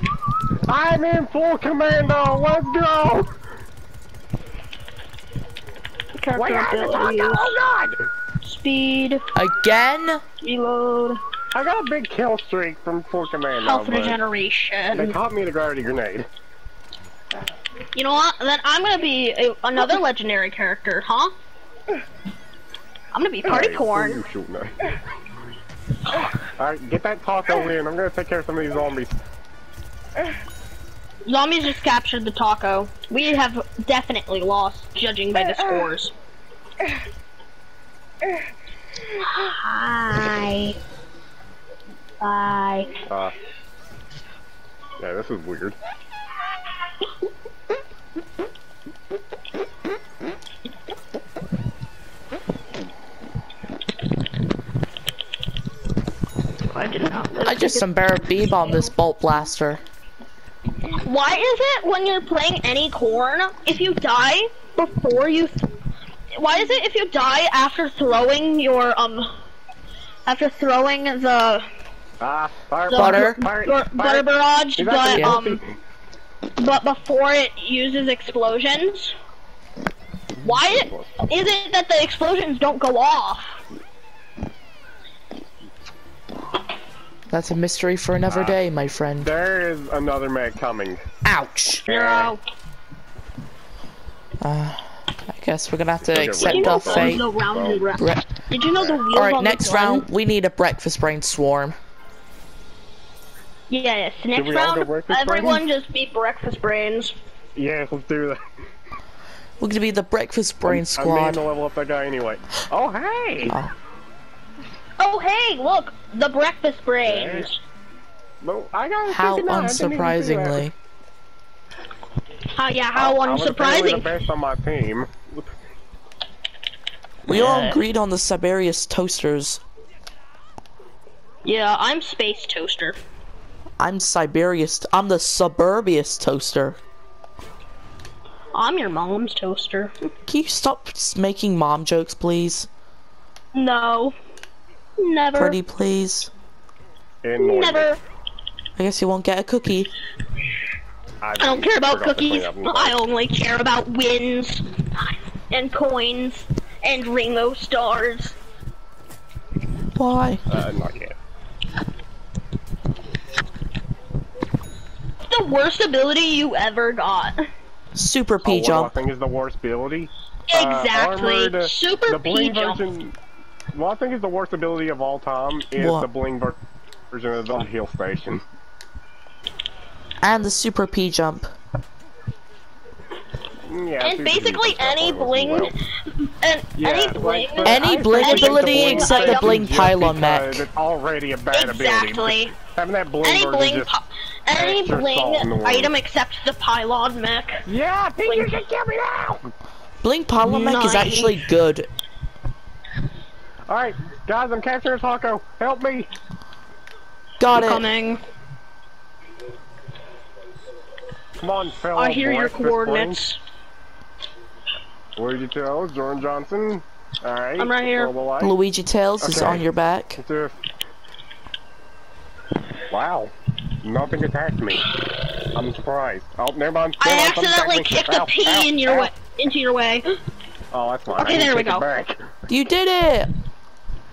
I'm in full commando. Let's go. Character Wait, I abilities. Oh god. Speed. Again? Reload. I got a big kill streak from full commando. Health but They regeneration. caught me in a gravity grenade. You know what? Then I'm gonna be a, another legendary character, huh? I'm gonna be Party Hey, Corn. you shooting at? Alright, get that taco in. I'm gonna take care of some of these zombies. Zombies just captured the taco. We have definitely lost, judging by the scores. Hi. Bye. Uh, yeah, this is weird. I did not. I just some bear beam on this bolt blaster. Why is it when you're playing any corn, if you die before you, why is it if you die after throwing your um, after throwing the Ah, fire, Butter. fire, fire, butter barrage, Is but um, but before it uses explosions, why is it that the explosions don't go off? That's a mystery for another day, my friend. There is another mag coming. Ouch. Zero. Uh, I guess we're gonna have to Okay, accept you know our the fate. wheels around the ra- Bre- Did you know the wheels Alright, on next gun- round, we need a breakfast brain swarm. Yeah, yes. Next round, go breakfast everyone just be breakfast brains. Yeah, let's do that. We're gonna be the breakfast brain I mean squad. to level up that guy anyway. Oh, hey! Oh. Oh, hey, look, the breakfast brains. No, I got How thinking that. I didn't even see that. unsurprisingly. How, yeah, how I was apparently the best on my team. We all agreed on the Siberius toasters. Yeah, I'm Space Toaster. I'm Siberius. I'm the Suburbius toaster. I'm your mom's toaster. Can you stop making mom jokes, please? No. Never. Pretty please. Annoying. Never. I guess you won't get a cookie. I don't care about forgot to clean cookies. I only care about wins and coins and rainbow stars. Why? Uh, not yet. Worst ability you ever got. Super Oh, P what do I jump. think is the worst ability? Uh, Exactly. armored, uh, Super the P jump. version. What I think is the worst ability of all time is What? the bling ver- version of the heal station. And the Super P jump. Mm, Yeah, And basically decent stuff any on it as bling, well. and Yeah, any bling. but Any I bling think the ability bling except the station bling pylon because mech. It's already a bad ability. Exactly. Having that bling Any version bling, just pi- any extra bling salt in the wound. item except the pylon mech. Yeah, I think you should kill me now. Bling Pylon mech is actually good. All right, guys, I'm capturing a taco. Help me. Got it. Coming. Come on, fellow. I hear your coordinates. Where'd you tell? Jordan Johnson. All right. I'm right here. follow the light. Luigi Tails is on your back. Let's do it. Wow. Nothing attacked me. I'm surprised. Oh, never mind. I Never mind, something accidentally kicked a Ow, P ow, in your ow. way, into your way. Oh, that's fine. Okay, I there we go. Back. You did it!